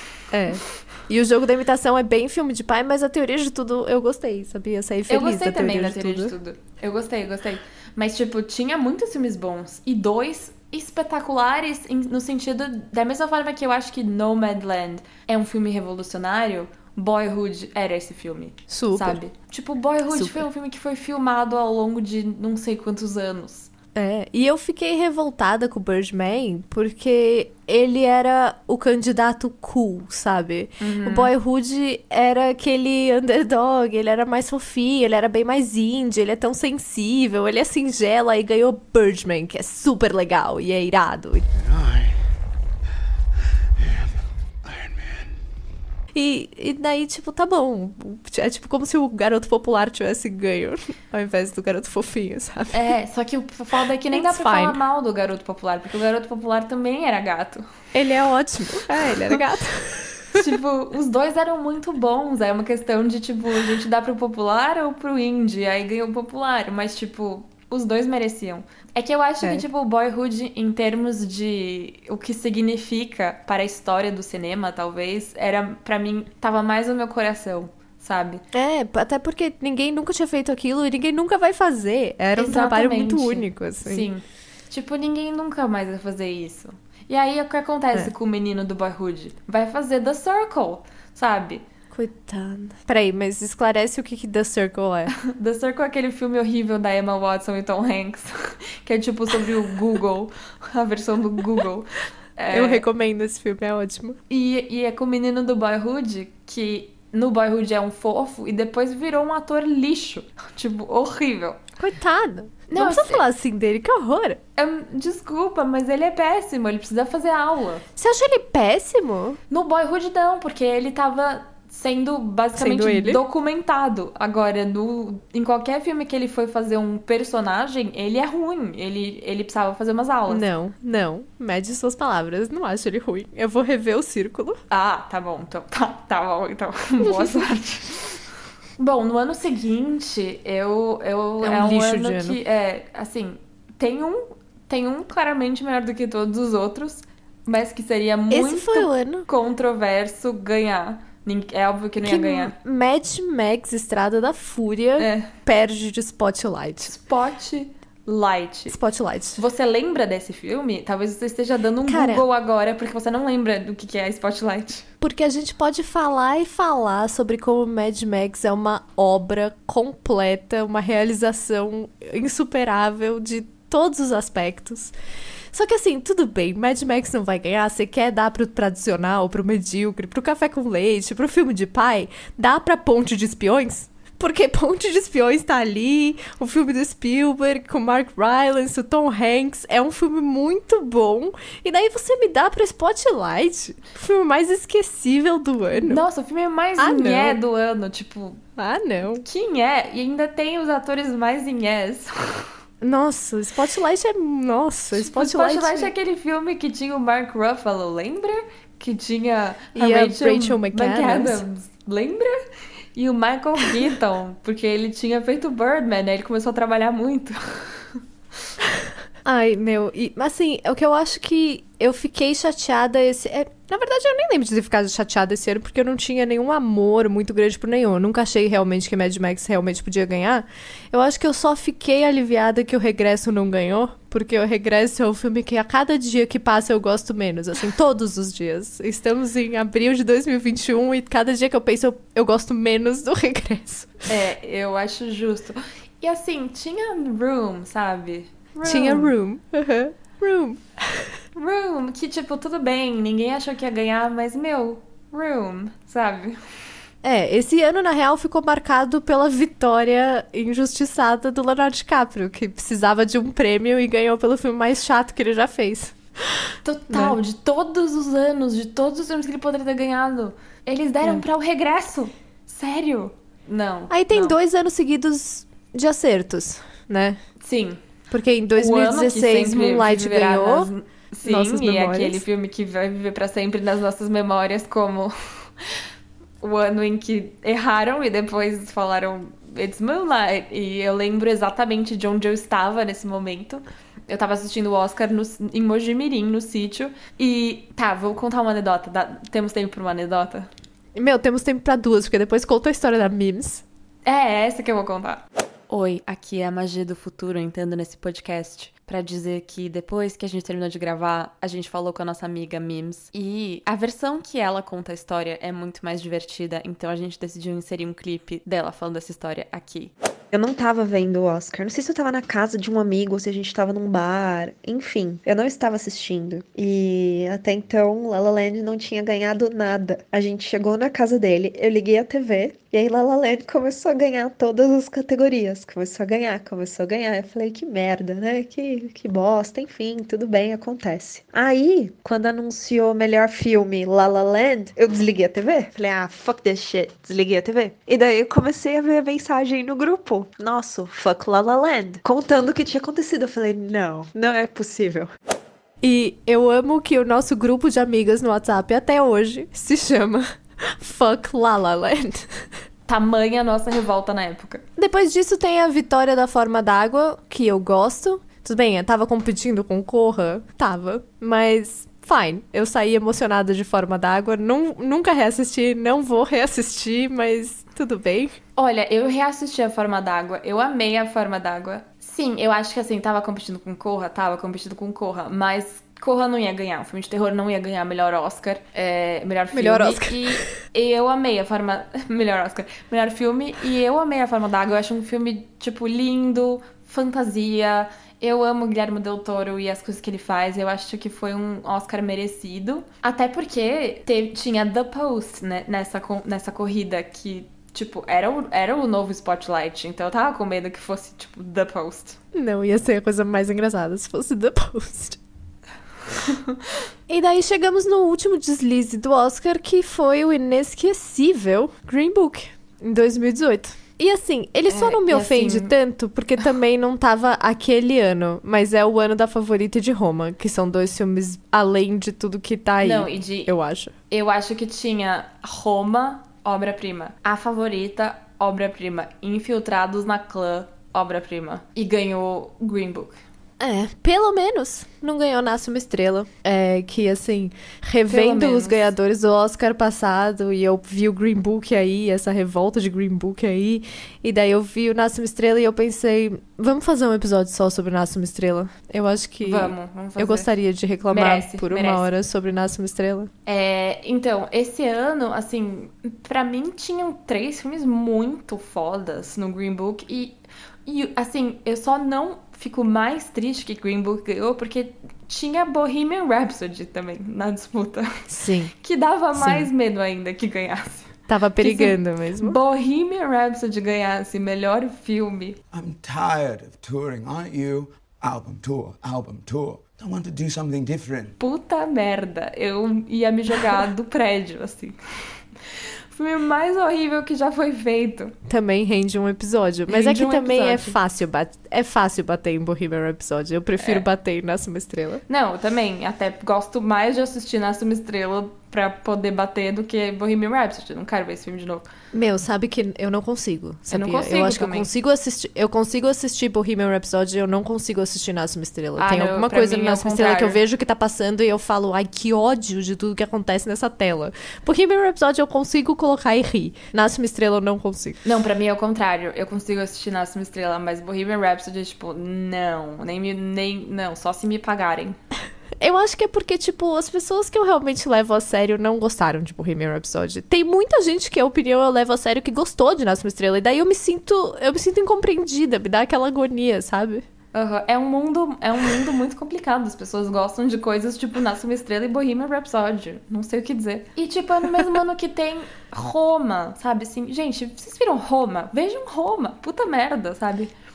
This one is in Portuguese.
É. E o jogo da imitação é bem filme de pai, mas a teoria de tudo eu gostei, sabia? Saí feliz eu gostei da também teoria da teoria de tudo. Eu gostei, gostei. Mas, tipo, tinha muitos filmes bons. E dois espetaculares no sentido... Da mesma forma que eu acho que Nomadland é um filme revolucionário, Boyhood era esse filme. Super. Sabe? Tipo, Boyhood Super. foi um filme que foi filmado ao longo de não sei quantos anos. É, e eu fiquei revoltada com o Birdman porque ele era o candidato cool, sabe? O Boyhood era aquele underdog, ele era mais fofinho, ele era bem mais indie, ele é tão sensível, ele é singelo, aí ganhou Birdman, que é super legal e é irado. E, e daí, tipo, tá bom. É tipo como se o garoto popular tivesse ganho, ao invés do garoto fofinho, sabe? É, só que o foda é que nem dá It's pra falar fine. mal do Garoto Popular, porque o Garoto Popular também era gato. Ele é ótimo. É, ele era gato. tipo, os dois eram muito bons. É uma questão de, tipo, a gente dá pro popular ou pro indie. Aí ganhou o popular. Mas, tipo, os dois mereciam. É que eu acho É. que, tipo, o Boyhood, em termos de o que significa para a história do cinema, talvez, era, pra mim, tava mais no meu coração sabe? É, até porque ninguém nunca tinha feito aquilo e ninguém nunca vai fazer. Era um trabalho muito Exatamente. único, assim. Sim. Tipo, ninguém nunca mais vai fazer isso. E aí, o que acontece É. com o menino do Boyhood? Vai fazer The Circle, sabe? Coitado. Peraí, mas esclarece o que, que The Circle é. The Circle é aquele filme horrível da Emma Watson e Tom Hanks, que é tipo sobre o Google, a versão do Google. É, Eu recomendo esse filme, é ótimo. E, e é com o menino do Boyhood, que no Boyhood é um fofo e depois virou um ator lixo. Tipo, horrível. Coitado. Não, Não, precisa assim- falar assim dele, que horror. Hum, desculpa, mas ele é péssimo, ele precisa fazer aula. Você acha ele péssimo? No Boyhood não, porque ele tava sendo basicamente Sendo documentado. Agora, no, em qualquer filme que ele foi fazer um personagem, ele é ruim. Ele, ele precisava fazer umas aulas. Não, não. Mede suas palavras. Não acho ele ruim. Eu vou rever o círculo. Ah, tá bom, então. Tá, tá bom, então. Boa sorte. Bom, no ano seguinte, eu. eu É um lixo ano de ano. que. É, assim, tem um. Tem um claramente melhor do que todos os outros, mas que seria muito controverso ganhar. É óbvio que não ia que ganhar. Mad Max Estrada da Fúria É. perde de Spotlight. Spotlight. Spotlight. Você lembra desse filme? Talvez você esteja dando um Cara- Google agora, porque você não lembra do que é Spotlight. Porque a gente pode falar e falar sobre como Mad Max é uma obra completa, uma realização insuperável de todos os aspectos. Só que assim, tudo bem, Mad Max não vai ganhar, você quer dar pro tradicional, pro medíocre, pro café com leite, pro filme de pai, dá pra Ponte de Espiões? Porque Ponte de Espiões tá ali, o filme do Spielberg com Mark Rylance, o Tom Hanks, é um filme muito bom. E daí você me dá pra Spotlight, o filme mais esquecível do ano. Nossa, o filme mais Ah, nhé do ano, tipo, Ah, não. quem é? E ainda tem os atores mais nhés. Nossa, Spotlight é. Nossa, Spotlight. Spotlight é aquele filme que tinha o Mark Ruffalo, lembra? Que tinha E a Rachel McAdams. lembra? E o Michael Keaton, porque ele tinha feito Birdman, né? Ele começou a trabalhar muito. Ai, meu, e assim, o que eu acho que eu fiquei chateada esse. é, na verdade, eu nem lembro de ter ficado chateada esse ano, porque eu não tinha nenhum amor muito grande por nenhum. Eu nunca achei realmente que Mad Max realmente podia ganhar. Eu acho que eu só fiquei aliviada que o Regresso não ganhou, porque o Regresso é o filme que a cada dia que passa eu gosto menos, assim, todos os dias. Estamos em abril de 2021 e cada dia que eu penso eu, eu gosto menos do Regresso. É, eu acho justo. E assim, tinha Room, sabe? Tinha Room. Uhum. Room. Room, que tipo, tudo bem, ninguém achou que ia ganhar, mas meu, Room, sabe? É, esse ano, na real, ficou marcado pela vitória injustiçada do Leonardo DiCaprio, que precisava de um prêmio e ganhou pelo filme mais chato que ele já fez. Total, Né? de todos os anos, de todos os filmes que ele poderia ter ganhado, eles deram pra o regresso. Sério? Não. Aí tem não. dois anos seguidos de acertos, né? Sim. Porque em O ano que 2016 sempre Moonlight ganhou. nas- Sim, nossas e memórias. aquele filme que vai viver pra sempre nas nossas memórias como o ano em que erraram e depois falaram It's Moonlight. E eu lembro exatamente de onde eu estava nesse momento. Eu tava assistindo o Oscar no, em Mojimirim, no sítio. E tá, vou contar uma anedota. Dá- temos tempo pra uma anedota? Meu, temos tempo pra duas, porque depois conta a história da Mims. É essa que eu vou contar. Oi, aqui é a Magia do Futuro entrando nesse podcast pra dizer que depois que a gente terminou de gravar, a gente falou com a nossa amiga Mims e a versão que ela conta a história é muito mais divertida, então a gente decidiu inserir um clipe dela falando essa história aqui. Eu não tava vendo o Oscar. Não sei se eu tava na casa de um amigo ou se a gente tava num bar. Enfim, eu não estava assistindo. E até então, La La Land não tinha ganhado nada. A gente chegou na casa dele, eu liguei a TV. E aí La La Land começou a ganhar todas as categorias. Começou a ganhar, começou a ganhar. Eu falei, que merda, né? Que, que bosta. Enfim, tudo bem, acontece. Aí, quando anunciou melhor filme La La Land, eu desliguei a TV. Falei, ah, fuck this shit. Desliguei a TV. E daí eu comecei a ver a mensagem no grupo. Nossa, fuck La La Land. Contando o que tinha acontecido. Eu falei, não, não é possível. E eu amo que o nosso grupo de amigas no WhatsApp até hoje se chama Fuck La La Land. Tamanha a nossa revolta na época. Depois disso tem a Vitória da Forma d'Água, que eu gosto. Tudo bem, eu tava competindo com Corra? Tava. Mas, fine. Eu saí emocionada de Forma d'Água. Nun- Nunca reassisti, não vou reassistir, mas Tudo bem? Olha, eu reassisti a Forma d'Água. Eu amei a Forma d'Água. Sim, eu acho que assim, tava competindo com Corra, tava competindo com Corra, mas Corra não ia ganhar. O filme de terror não ia ganhar melhor Oscar. É, melhor filme. Melhor Oscar. E, e eu amei a forma. melhor Oscar. Melhor filme. E eu amei a forma d'água. Eu acho um filme, tipo, lindo, fantasia. Eu amo o Guilherme Del Toro e as coisas que ele faz. Eu acho que foi um Oscar merecido. Até porque teve, tinha The Post né, nessa, nessa corrida que. Tipo, era o, era o novo Spotlight, então eu tava com medo que fosse, tipo, The Post. Não, ia ser a coisa mais engraçada se fosse The Post. e daí chegamos no último deslize do Oscar, que foi o inesquecível Green Book, em 2018. E assim, ele só É, não me ofende assim- tanto porque também não tava aquele ano, mas é o ano da favorita de Roma, que são dois filmes além de tudo que tá aí, Não, e de. eu acho. Eu acho que tinha Roma, obra-prima. A favorita, obra-prima. Infiltrados na clã, obra-prima. E ganhou Green Book. É, pelo menos não ganhou Nasce uma Estrela. É que, assim, revendo os ganhadores do Oscar passado, e eu vi o Green Book aí, essa revolta de Green Book aí, e daí eu vi o Nasce uma Estrela e eu pensei, vamos fazer um episódio só sobre Nasce uma Estrela? Eu acho que. Vamos, vamos fazer. Eu gostaria de reclamar Merece, por uma merece. hora sobre Nasce uma Estrela. É, então, esse ano, assim, pra mim tinham três filmes muito fodas no Green Book e, e assim, eu só não fico mais triste que Green Book ganhou porque tinha Bohemian Rhapsody também na disputa, Sim. que dava Sim. mais medo ainda que ganhasse. Tava Que perigando mesmo. Bohemian Rhapsody ganhasse melhor filme, I'm tired of touring, aren't you? Album tour, album tour. I want to do something different. puta merda, eu ia me jogar do prédio, assim. Filme mais horrível que já foi feito. Também rende um episódio. Mas Rende é que um também é episódio. fácil, é fácil bater em Bohemian Rhapsody. Eu prefiro É. bater em Nasce uma Estrela. Não, eu também. Até gosto mais de assistir Nasce uma Estrela pra poder bater do que Bohemian Rhapsody. Não quero ver esse filme de novo. Meu, sabe que eu não consigo. Eu não sabia? consigo acho que também. eu consigo assistir. Eu consigo assistir Bohemian Rhapsody e eu não consigo assistir Nasce uma Estrela. Ah, Tem não, alguma coisa no é Nasce uma Estrela que eu vejo que tá passando e eu falo, ai, que ódio de tudo que acontece nessa tela. Bohemian Rhapsody eu consigo colocar e rir. Nasce uma Estrela eu não consigo. Não, pra mim é o contrário. Eu consigo assistir Nasce uma Estrela, mas Bohemian Rhapsody, tipo, não. Nem me. Nem, não, só se me pagarem. Eu acho que é porque, tipo, as pessoas que eu realmente levo a sério não gostaram de Bohemian Rhapsody. Tem muita gente que a opinião eu levo a sério que gostou de Nasce uma Estrela. E daí eu me sinto. Eu me sinto incompreendida, me dá aquela agonia, sabe? Aham, É um mundo, é um mundo muito complicado. As pessoas gostam de coisas tipo Nasce uma Estrela e Bohemian Rhapsody. Não sei o que dizer. E tipo, é no mesmo ano que tem Roma, sabe? Assim, gente, vocês viram Roma? Vejam Roma. Puta merda, sabe?